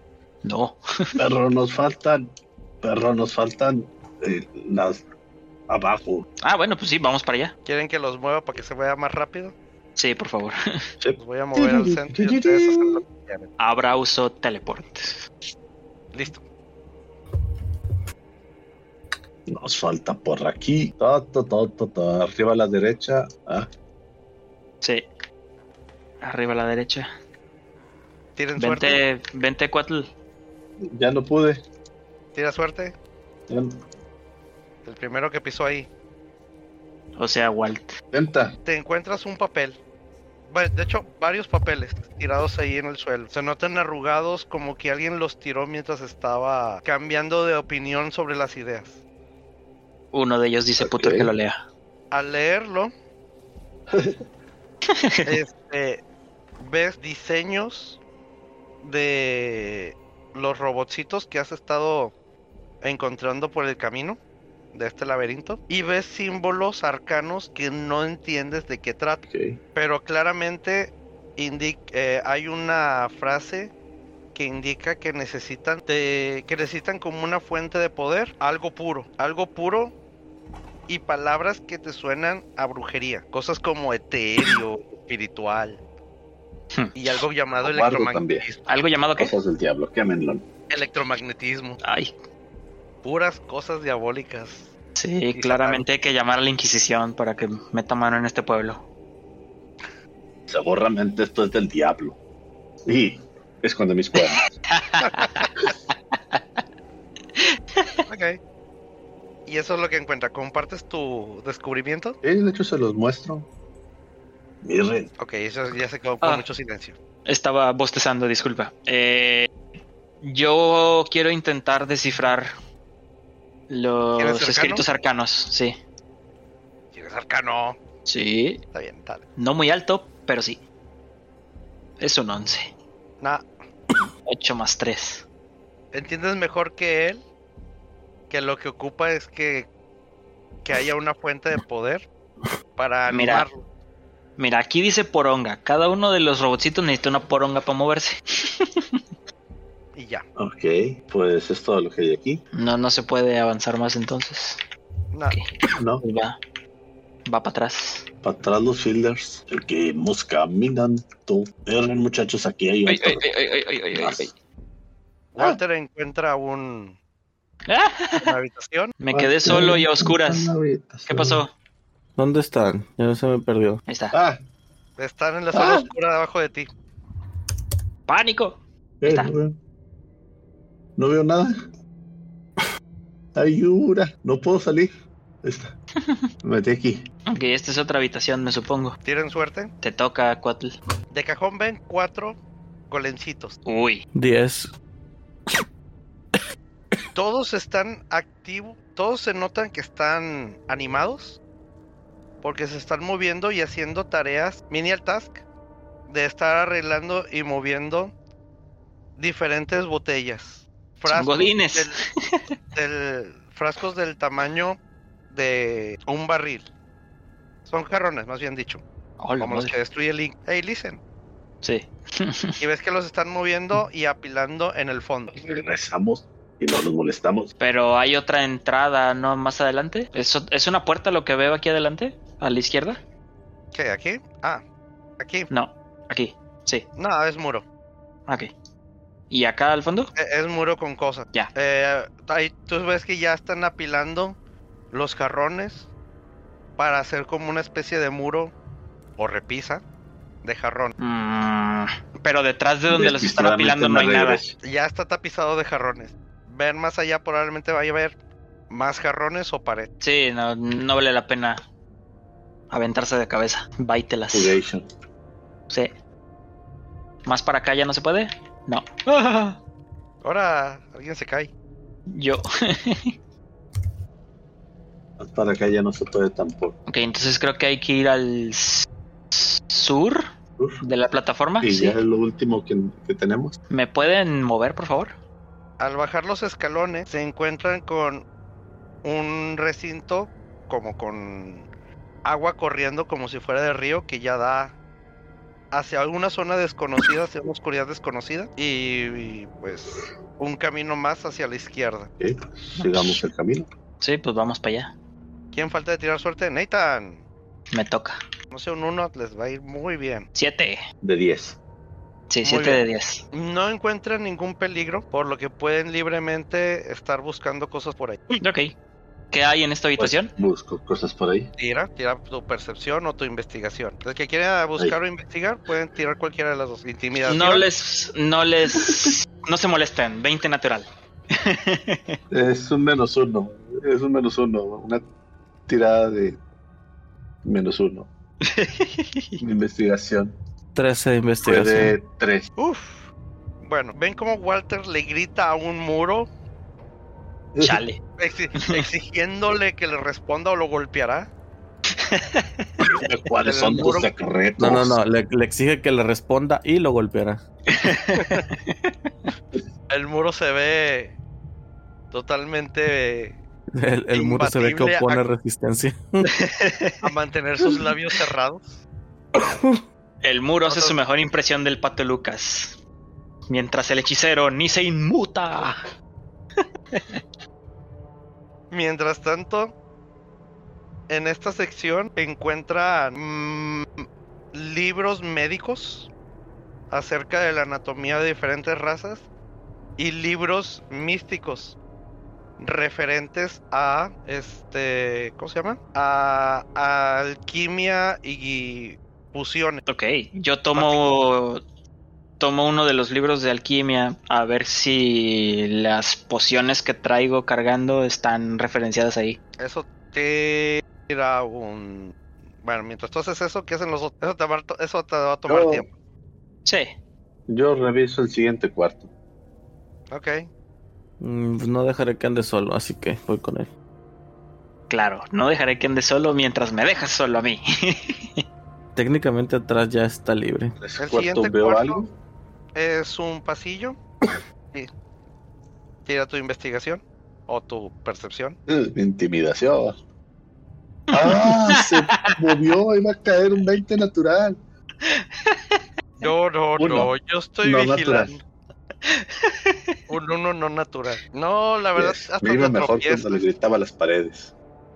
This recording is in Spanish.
No. Pero nos faltan, pero nos faltan eh, las abajo. Ah, bueno, pues sí, vamos para allá. ¿Quieren que los mueva para que se vaya más rápido? Sí, por favor. Los voy a mover al centro y ustedes hacen lo que quieran. Abrauso teleport. Listo. Nos falta por aquí. Ta, ta, ta, ta, ta. Arriba a la derecha. Ah, Sí. Arriba a la derecha. Tienen suerte. Vente, vente, Cuatl. ya no pude. Tira suerte. Ya no- El primero que pisó ahí. O sea, Walt. Venta. te encuentras un papel. Va- De hecho, varios papeles tirados ahí en el suelo. Se notan arrugados como que alguien los tiró mientras estaba cambiando de opinión sobre las ideas. Uno de ellos dice puto Ok. que lo lea. Al leerlo, este, ves diseños de los robotcitos que has estado encontrando por el camino de este laberinto y ves símbolos arcanos que no entiendes de qué trata. Ok. Pero claramente indi- eh, hay una frase que indica que necesitan de- que necesitan como una fuente de poder, algo puro, algo puro y palabras que te suenan a brujería, cosas como etéreo, espiritual Hmm. y algo llamado Amargo también. electromagnetismo, ¿Algo llamado qué? Cosas del diablo. Quémenlo. electromagnetismo, Ay, puras cosas diabólicas. sí, Sí, claramente hay que llamar a la Inquisición para que meta mano en este pueblo. Seguramente esto es del diablo. Y esconde mis cuernos. Ok. Y eso es lo que encuentra. ¿Compartes tu descubrimiento? Eh, de hecho, se los muestro. Miren, Ok, eso ya se quedó con Ah. mucho silencio. Estaba bostezando, disculpa. Eh, yo quiero intentar descifrar ¿Quieres los arcano? escritos arcanos. Sí, ¿Quieres arcano? sí. Está bien, dale. No muy alto, pero sí. Es un 11. Nah, 8 más 3. entiendes mejor que él que lo que ocupa es que, que haya una fuente de poder para Mira. animarlo. Mira, aquí dice poronga. Cada uno de los robotcitos necesita una poronga para moverse. Y ya. ok, pues es todo lo que hay aquí. No, no se puede avanzar más entonces. Nah, Ok. No, Va. Va para atrás. para atrás los fielders. Seguimos caminando. Miren, muchachos, aquí hay otro. Más. Walter encuentra un, Ah, una habitación. me Ah, quedé solo y a oscuras. ¿Qué pasó? ¿Dónde están? Ya se me perdió. Ahí está. Ah, Están en la zona Ah. oscura debajo de ti. ¡Pánico! eh, Está. no, veo. No veo nada. Ayuda, no puedo salir. Ahí Está. Me metí aquí. Ok, esta es otra habitación, me supongo. Tienen suerte. Te toca, Cuatl. De cajón ven cuatro golencitos. Uy. 10. Todos están activos. Todos se notan que están animados. Porque se están moviendo y haciendo tareas menial task. De estar arreglando y moviendo diferentes botellas. godines. Del, del- frascos del tamaño de un barril. Son jarrones, más bien dicho. Hola, Como los madre. que destruye Link. Hey, listen. Sí. Y ves que los están moviendo y apilando en el fondo. Regresamos y no nos molestamos. Pero hay otra entrada, ¿no? Más adelante. ¿Es, o- es una puerta lo que veo aquí adelante? ¿A la izquierda? ¿Qué? ¿Aquí? Ah, aquí. No. Aquí. Sí. No, es muro. Ok. ¿Y acá al fondo? E- Es, muro con cosas. Ya. Eh, ahí tú ves que ya están apilando los jarrones para hacer como una especie de muro o repisa de jarrón. Mm, pero detrás de donde los están Despistadamente apilando no me hay nada. regreso. Ya está tapizado de jarrones. Ver más allá probablemente vaya a haber más jarrones o pared. Sí, no, no vale la pena aventarse de cabeza. Váitelas. Fugation. Sí. ¿Más para acá ya no se puede? No. Ah, Ahora alguien se cae. Yo. Más Para acá ya no se puede tampoco. Ok, entonces creo que hay que ir al s- sur Uf. de la plataforma. Y Ah, Sí. ya es lo último que, que tenemos. ¿Me pueden mover, por favor? Al bajar los escalones se encuentran con un recinto como con agua corriendo como si fuera de río que ya da hacia alguna zona desconocida, hacia una oscuridad desconocida. Y, y, pues un camino más hacia la izquierda. Ok, sigamos el camino. Sí, pues vamos para allá. ¿Quién falta de tirar suerte? Nathan. Me toca. No sé, un 1 les va a ir muy bien. Siete. De 10. Sí, Muy siete bien. de diez. No encuentran ningún peligro, por lo que pueden libremente estar buscando cosas por ahí. Ok. ¿Qué hay en Pues, esta habitación? Busco cosas por ahí. Tira, tira tu percepción o tu investigación. El que quiera buscar o investigar, pueden tirar cualquiera de las dos. Intimidación. No les, no les, no se molesten. 20 natural. Es un menos uno. Es un menos uno. Una tirada de menos uno. Investigación. 13 de Fue investigación. de tres. Uf. Bueno, ven cómo Walter le grita a un muro Chale. exi- exigiéndole que le responda o lo golpeará. ¿Cuáles son tus secretos? No, no, no. Le, le exige que le responda y lo golpeará. El muro se ve totalmente El, el muro se ve que Imbatible ah. opone a- resistencia. a mantener sus labios cerrados. El muro hace Otro- su mejor impresión del pato Lucas. Mientras el hechicero ni se inmuta. Mientras tanto, en esta sección encuentran mm, libros médicos acerca de la anatomía de diferentes razas y libros místicos referentes a este, ¿cómo se llama? A, a alquimia y fusiones. Ok, yo tomo tomo uno de los libros de alquimia a ver si las pociones que traigo cargando están referenciadas ahí. Eso te tira un bueno, mientras tú haces eso, ¿qué hacen los otros? Eso te va, a to- eso te va a tomar Yo- tiempo. Sí, Yo reviso el siguiente cuarto. Ok. Mm, pues no dejaré que ande solo, así que voy con él. claro, no dejaré que ande solo mientras me dejas solo a mí. Técnicamente atrás ya está libre. En ese El cuarto siguiente veo cuarto algo. Es un pasillo. Sí. Tira tu investigación o tu percepción. Eh, Intimidación. Ah, se movió, iba a caer un 20 natural. No, no, no, Uno. yo estoy No vigilando. Un uno no natural. No, la verdad, Yes, hasta Me iba te mejor cuando le tropiezas, gritaba a las paredes.